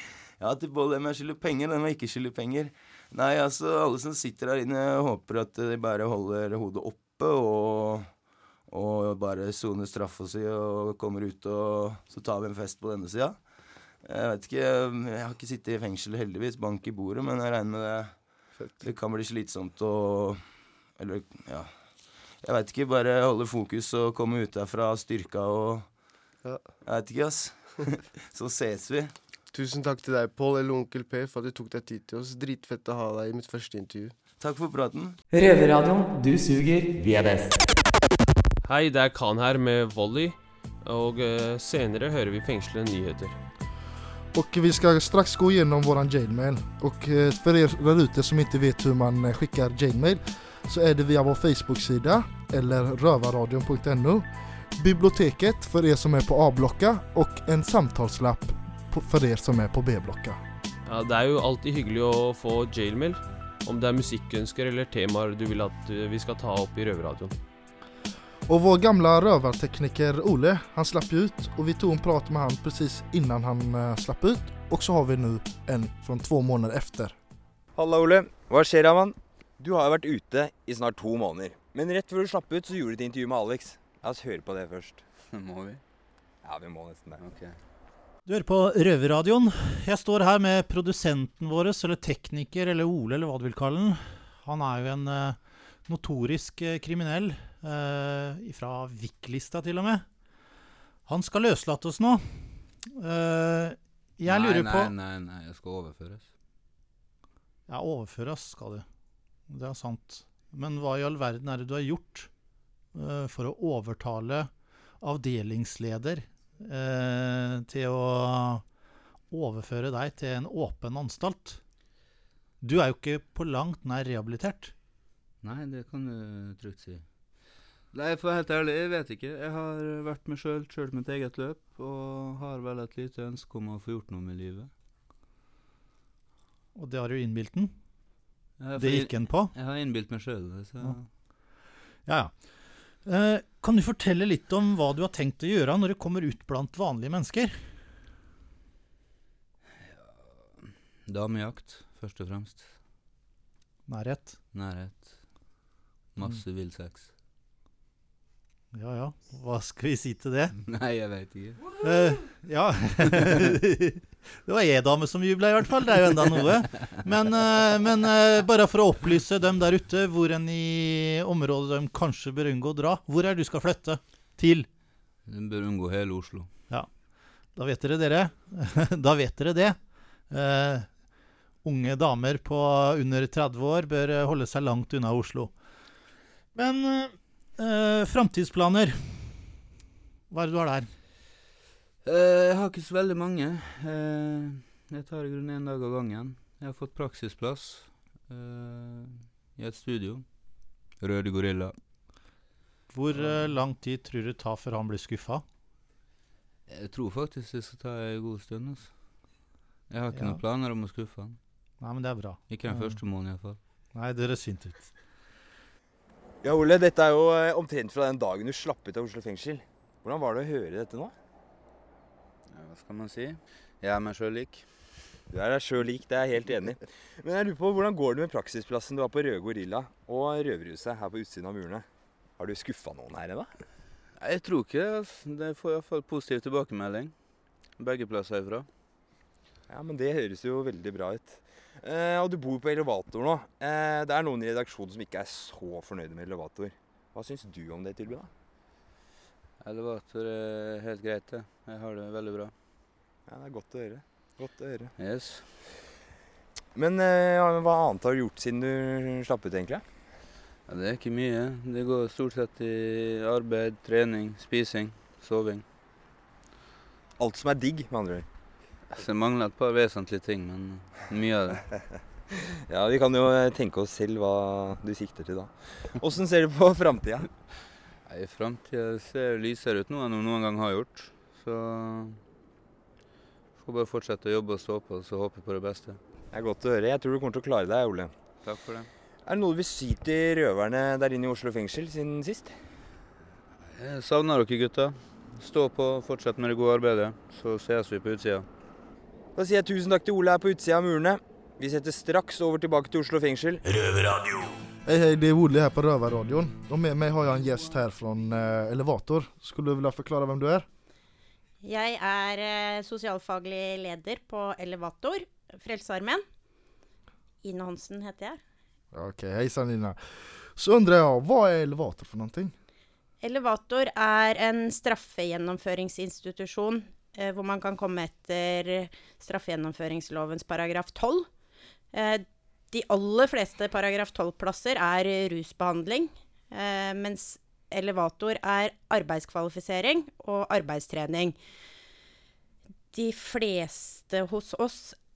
Ja, til både dem jeg skylder penger, og dem jeg ikke skylder penger. Nei, altså, alle som sitter der inne, håper at de bare holder hodet oppe og, og bare soner straffa si og kommer ut, og så tar vi en fest på denne sida. Jeg vet ikke, jeg har ikke sittet i fengsel heldigvis, bank i bordet, men jeg regner med det. Det kan bli slitsomt og Eller, ja. Jeg veit ikke, bare holde fokus og komme ut derfra styrka og Ja. Jeg veit ikke, ass. Så ses vi. Tusen takk til deg, Pål eller Onkel P, for at du tok deg tid til oss. Dritfett å ha deg i mitt første intervju. Takk for praten. Røverradioen. Du suger, vi er best. Hei, det er Khan her med Volley. Og eh, senere hører vi fengslende nyheter. Och vi ska strax gå igenom våran Jailmail. Och eh, för er där ute som inte vet hur man eh, skickar Jailmail så är det via vår Facebook-sida eller rövarradion.no Biblioteket för er som är på A-blocka och en samtalslapp för er som är på B-blocka. Ja, Det er jo alltid hyggelig å få jailmail. Om det er musikkønsker eller temaer du vil at eh, vi skal ta opp i Røverradioen. Och vår gamla rövartekniker Ole, han slapp ju ut och vi tog en prat med han precis innan han eh, slapp ut. Och så har vi nu en från två månader efter. Halla, Ole. Hva skjer, Aman? Du har jo vært ute i snart to måneder. Men rett før du slapp ut, så gjorde du et intervju med Alex. La oss høre på det først. Må vi? Ja, vi må nesten det. Ok. Du hører på Røverradioen. Jeg står her med produsenten vår, eller tekniker, eller Ole, eller hva du vil kalle den. Han er jo en eh, notorisk eh, kriminell. Uh, fra Vik-lista, til og med. Han skal løslates nå. Eh, jeg lurer nei, på Nei, nei, nei, jeg skal overføres. Ja, overføres skal du. Det er sant. Men hva i all verden er det du har gjort eh, for å overtale avdelingsleder eh, til å overføre deg til en åpen anstalt? Du er jo ikke på langt nær rehabilitert. Nei, det kan du trygt si. Nei, for å være helt ærlig, jeg vet ikke. Jeg har vært meg sjøl, kjørt mitt eget løp, og har vel et lite ønske om å få gjort noe med livet. Og det har du innbilt den. Det gikk en på. Jeg har innbilt meg sjøl det, så Ja. Ja, ja. Eh, kan du fortelle litt om hva du har tenkt å gjøre når du kommer ut blant vanlige mennesker? Damejakt, først og fremst. Nærhet. Nærhet. Masse mm. sex. Ja ja, hva skal vi si til det? Nei, jeg veit ikke. Uh, ja. det var ei dame som jubla, i hvert fall. Det er jo enda noe. Men, uh, men uh, bare for å opplyse dem der ute hvor enn i området de kanskje bør unngå å dra. Hvor er det du skal flytte til? Den bør unngå hele Oslo. Ja. Da vet dere dere. da vet dere det. Unge damer på under 30 år bør holde seg langt unna Oslo. Men eh, framtidsplaner Hva er det du har der? Uh, jeg har ikke så veldig mange. Uh, jeg tar i grunnen én dag av gangen. Jeg har fått praksisplass uh, i et studio. Røde Gorilla. Hvor lang tid tror du det tar før han blir skuffa? Jeg tror faktisk det skal ta en god stund. Altså. Jeg har ikke Ja. noen planer om å skuffe han. Nei, men det er bra. Ikke den første måneden iallfall. Nei, det høres fint ut. Ja, Ole, dette er jo eh, omtrent fra den dagen du slapp ut av Oslo fengsel. Hvordan var det å høre dette nå? Ja, hva skal man si? Jeg er meg sjøl lik. Du er deg sjøl lik, det er jeg helt enig i. Men jeg lurer på, hvordan går det med praksisplassen du har på Røde Gorilla og Røverhuset her på utsiden av murene? Har du skuffa noen her ennå? Jeg tror ikke det. Altså. Det får iallfall positiv tilbakemelding. Begge plasser ifra. Ja, men det høres jo veldig bra ut. Eh, og du bor på elevator nå. Eh, det er noen i redaksjonen som ikke er så fornøyde med elevator. Hva syns du om det tilbudet? Elevator er helt greit, det. Jeg har det veldig bra. Ja, det er godt å høre. Godt å høre. Yes. Men eh, hva annet har du gjort siden du slapp ut, egentlig? Ja, det er ikke mye. Det går stort sett i arbeid, trening, spising, soving. Alt som er digg, med andre ord. Så det mangler et par vesentlige ting, men mye av det. Ja, vi kan jo eh, tenke oss selv hva du sikter til da. Åssen ser du på framtida? Framtida ser lysere ut nå enn hun noen gang har gjort. Så får bare fortsette å jobbe og stå på, så håper jeg på det beste. Det er godt å høre. Jeg tror du kommer til å klare deg, Ole. Takk for det. Er det noe du vil si til røverne der inne i Oslo fengsel siden sist? Jeg savner dere, gutta. Stå på, fortsett med det gode arbeidet, så ses vi på utsida. Da sier jeg tusen takk til Ole her på utsida av murene. Vi setter straks over tilbake til Oslo fengsel. Røverradio. Hei, hei, det er Ole her på Røverradioen. Og med meg har jeg en gjest her fra eh, Elevator. Skulle du ville forklare hvem du er? Jeg er eh, sosialfaglig leder på Elevator, Frelsesarmeen. Ine Hansen heter jeg. OK, hei sann, Ine. Så undrer jeg, hva er Elevator for noen ting? Elevator er en straffegjennomføringsinstitusjon eh, hvor man kan komme etter straffegjennomføringslovens paragraf 12. Eh, de aller fleste paragraf 12-plasser er rusbehandling, eh, mens elevator er arbeidskvalifisering og arbeidstrening. De fleste hos oss